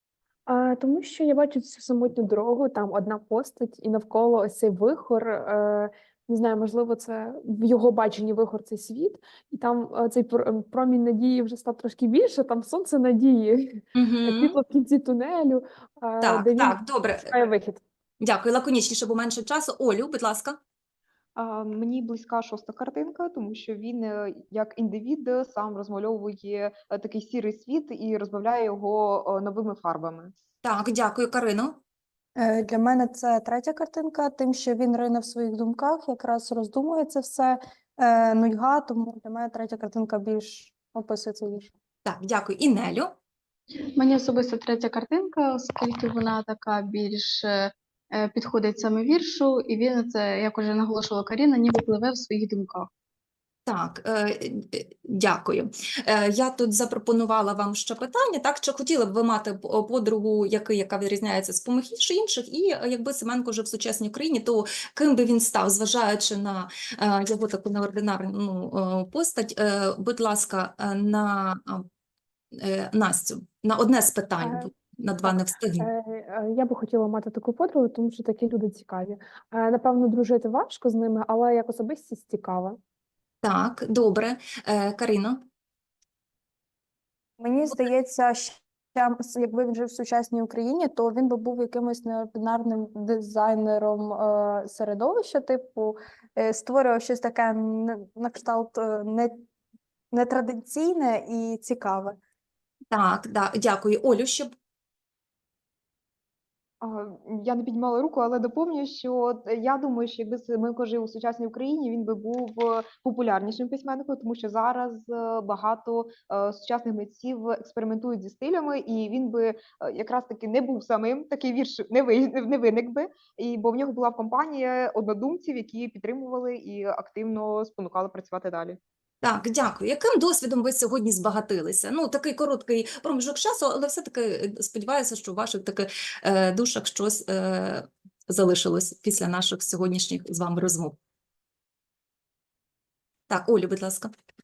А, тому що я бачу цю самотню дорогу, там одна постать, і навколо ось цей вихор. Е, не знаю, можливо, це в його баченні вихор цей світ, і там е, цей промінь надії вже став трошки більше, там сонце надії, Угу. світло в кінці тунелю, Так, де він так, добре. вихід. Дякую, лаконічніше, бо менше часу. Олю, будь ласка. Мені близька шоста картинка, тому що він е, як індивід е, сам розмальовує такий сірий світ і розбавляє його новими фарбами. Так, дякую, Карино. Е, Для мене це третя картинка, тим, що він рине в своїх думках, якраз роздумує це все, е, нудьга, тому для мене третя картинка більш описує це вірш. Так, дякую. І Нелю. Мені особисто третя картинка, оскільки вона така більш е, е, підходить саме віршу, і він це, як уже наголошувала Каріна, ніби пливе в своїх думках. Так, е, е, дякую. Е, Я тут запропонувала вам ще питання, так, чи хотіли б ви мати подругу, який, яка відрізняється з поміж інших, і якби Семенко жив в сучасній Україні, то ким би він став, зважаючи на е, його таку неординарну е, постать, Е, будь ласка, на е, Настю, на одне з питань, на два не встигну. Е, е, Я би хотіла мати таку подругу, тому що такі люди цікаві. Напевно, дружити важко з ними, але як особистість цікава. Так, добре. Е, Карино? Мені здається, що якби він жив в сучасній Україні, то він би був якимось неординарним дизайнером е, середовища, типу, е, створював щось таке не- на кшталт е, не, нетрадиційне і цікаве. Так, да, дякую. Олю, ще б- А, Я не піднімала руку, але доповню, що я думаю, що якби Семенко жив у сучасній Україні, він би був е, популярнішим письменником, тому що зараз е, багато е, сучасних митців експериментують зі стилями, і він би е, якраз таки не був самим, такий вірш не ви не виник би, і бо в нього була компанія однодумців, які підтримували і активно спонукали працювати далі. Так, дякую. Яким досвідом ви сьогодні збагатилися? Ну, такий короткий проміжок часу, але все-таки е, сподіваюся, що в ваших таких е, душах щось е, залишилось після наших сьогоднішніх з вами розмов. Так, Олю, будь ласка.